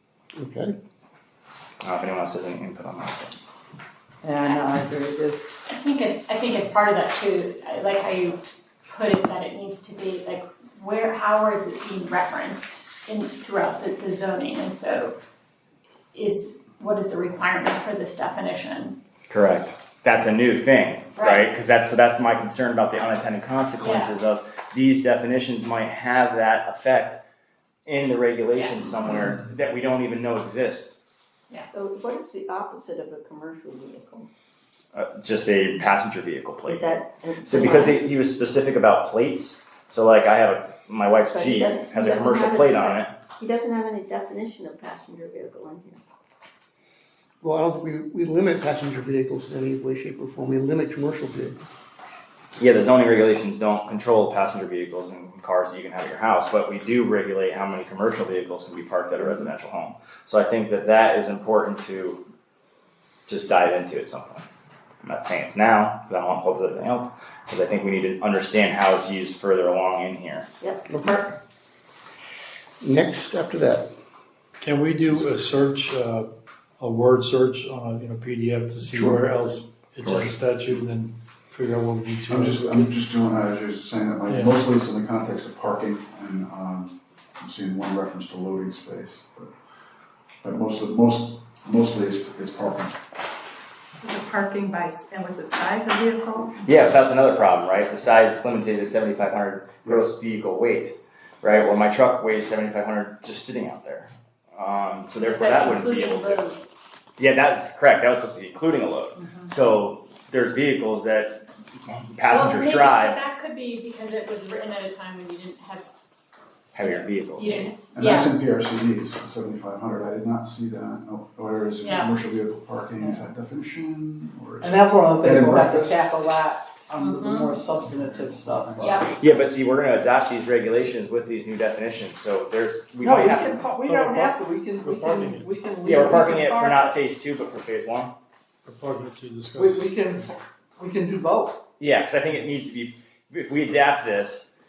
Okay, I don't know if anyone else has any input on that. And I agree with I think it's, I think it's part of that too, I like how you put it, that it needs to be, like, where, how is it being referenced in, throughout the, the zoning, and so is, what is the requirement for this definition? Correct. That's a new thing, right? Right. Because that's, so that's my concern about the unintended consequences of these definitions might have that effect in the regulations somewhere that we don't even know exists. So what is the opposite of a commercial vehicle? Uh, just a passenger vehicle plate. Is that? So because he, he was specific about plates, so like I have a, my wife's But Jeep he doesn't- has he a doesn't commercial have it. plate on it. He doesn't have any definition of passenger vehicle in here. well, I don't think we, we limit passenger vehicles in any way, shape, or form, we limit commercial vehicles. Yeah, the zoning regulations don't control passenger vehicles and cars that you can have at your house, but we do regulate how many commercial vehicles can be parked at a residential home. So I think that that is important to just dive into at some point. I'm not saying it's now, because I don't want to hold everything up, because I think we need to understand how it's used further along in here. Okay. Next, after that, Can we do a search, uh, a word search on a, you know, PDF to see Sure. where else it's in the Sure. statute and then figure out what we need to? I'm just, I'm just doing that, as you're saying that, like, Yeah. mostly it's in the context of parking, and, um, I'm seeing one reference to loading space, but, but most of, most, mostly it's, it's parking. Was it parking by, and was it size of vehicle? Yeah, so that's another problem, right? The size is limited to seventy-five hundred gross vehicle weight, right? Well, my truck weighs seventy-five hundred just sitting out there. Um, so therefore, that wouldn't be able to. Yeah, that's correct. That was supposed to be including a load. Mm-hmm. So there's vehicles that Well, passengers maybe drive That could be because it was written at a time when you didn't have, heavier vehicles. you didn't, And that's in PRCDs, seventy-five hundred, I did not see that, Oh, or is it Yeah. commercial vehicle parking, is that definition, or is And that's one of the Bed things and we'll have to breakfast. tap a lot on the Mhm. more substantive stuff. but- yeah, Yeah, but see, we're gonna adopt these regulations with these new definitions, so there's, we No, we might have can, to. par- we Oh, we're don't have to, we can, we're we parking can, it. we can. leave- Yeah, we we're parking can it for park- not phase two, but for phase one. We're parking to discuss. We, we can, we can do both. Yeah, because I think it needs to be, if we adapt this